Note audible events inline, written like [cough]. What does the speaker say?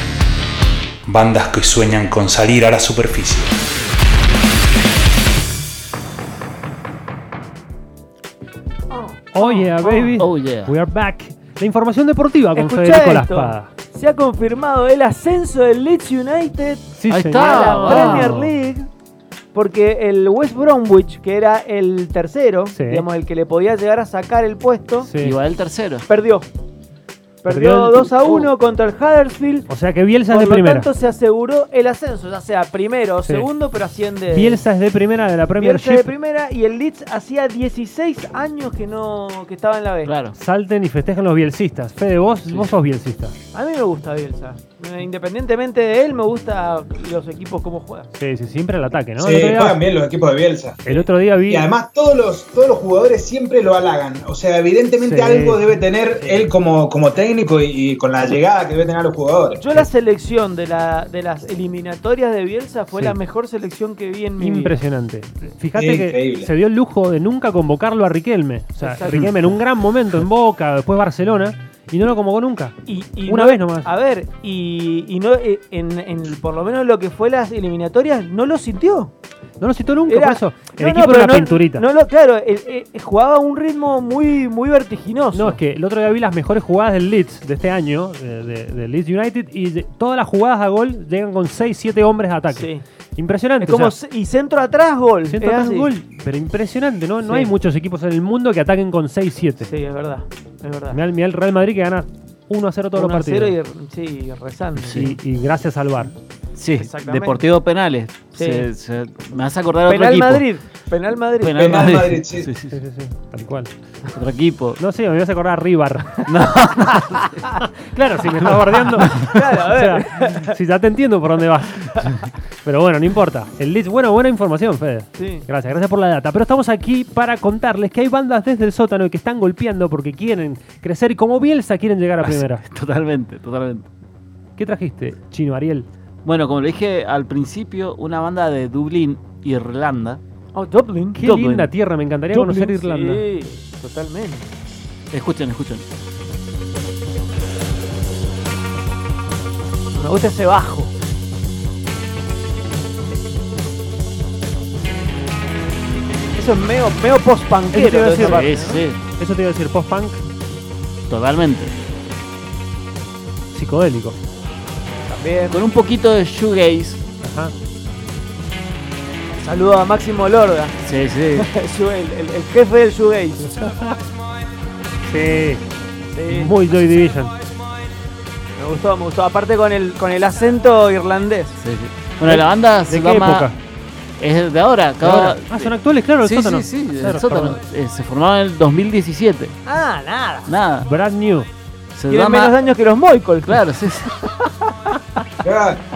Bandas que sueñan con salir a la superficie. Oh yeah, baby. Oh, yeah. We are back. La información deportiva con Escuchá Federico La esto. Espada. Se ha confirmado el ascenso del Leeds United Sí, Ahí señor. Ah. está, a la vamos. Premier League. Porque el West Bromwich, que era el tercero, Sí. digamos, el que le podía llegar a sacar el puesto, Sí. Y va el tercero. perdió. Perdió Perdió el- 2 a 1 contra el Huddersfield. O sea que Bielsa es Por de lo primera. tanto, se aseguró el ascenso, ya sea primero o Sí. segundo, pero asciende. Bielsa es de primera de la Bielsa de Premiership. primera y el Leeds hacía 16 años que no que estaba en la B. Claro. Salten y festejen los bielsistas. Fede, vos, vos sos bielsista. A mí me gusta Bielsa. Eh, Independientemente de él, me gusta los equipos como juegan. Sí, sí, siempre al ataque, ¿no? Sí, el, otro juegan día, bien los equipos de Bielsa. el otro día vi. Y además todos los, todos los jugadores siempre lo halagan. O sea, evidentemente Sí. algo debe tener él como, como técnico y, y con la llegada que debe tener a los jugadores. Yo la selección de, la, de las eliminatorias de Bielsa fue Sí. la mejor selección que vi en mi vida. Impresionante. Fíjate que Increíble. se dio el lujo de nunca convocarlo a Riquelme. O sea, Exacto. Riquelme en un gran momento en Boca, después Barcelona, y no lo convocó nunca. Y, y Una no- vez nomás. A ver, y, y no eh, en, en por lo menos lo que fue las eliminatorias, no lo sintió. No lo citó nunca, Era- por eso. El No, no, equipo pero era una no- pinturita. No, lo- claro, eh, eh, jugaba a un ritmo muy, muy vertiginoso. No, es que el otro día vi las mejores jugadas del Leeds de este año, de, de- de Leeds United, y de- todas las jugadas a gol llegan con 6, 7 hombres de ataque. Sí. Impresionante. Es como o sea, ce- y centro atrás, gol. siento Es atrás así. un gol, pero impresionante, ¿no? No Sí. hay muchos equipos en el mundo que ataquen con 6, 7. Sí, es verdad. Es verdad. Mirá, el- mirá el Real Madrid que gana 1 a 0 todos los 1 a 0 partidos. y, sí, rezando. Y, y gracias al VAR. Sí, Exactamente. Deportivo Penales. Sí. Se- se- me vas a acordar otro Penal equipo. Madrid. Penal Madrid. Penal, Penal Madrid. Madrid, sí. sí, Sí, sí. sí, sí, tal cual. Otro equipo. No sé, me vas a acordar a [laughs] Rivar. claro, si me estás bardeando. Claro, a o sea, si ya te entiendo por dónde [laughs] vas. Pero bueno, no importa. El Leeds, bueno, buena información, Fede. Sí. Gracias, gracias por la data. Pero estamos aquí para contarles que hay bandas desde el sótano que están golpeando porque quieren crecer y como Bielsa quieren llegar a Ah, primera. [laughs] Totalmente, totalmente. ¿Qué trajiste, Chino Ariel? Bueno, como le dije al principio, una banda de Dublín, Irlanda, Oh, Dublin. Qué Dublin. linda tierra, me encantaría Dublin, conocer Irlanda. Sí, totalmente. Escuchen, escuchen. Me gusta ese bajo. Eso es medio, medio Eso te iba a post-panquero. decir, Sí, sí, Eso te iba a decir, post-punk totalmente. psicodélico. También. Con un poquito de shoegaze. Ajá. Saludo a Máximo Lorda, [laughs] Sí, sí. el, el- el jefe del shoegaze. Sí. Sí, Muy Joy Division. me gustó, me gustó. Aparte con el, con el acento irlandés. Sí, sí. Bueno, la banda se ¿De qué llama. época? Es de ahora, acaba. Ahora. Ah, son actuales, claro, el sí, sótano. sí, sí, del Claro, sótano. perdón. Eh, se formaron en el 2017. Ah, nada. Nada. Brand new. Se Tienen menos llama. años que los Moicol. Claro, sí, sí. Ah,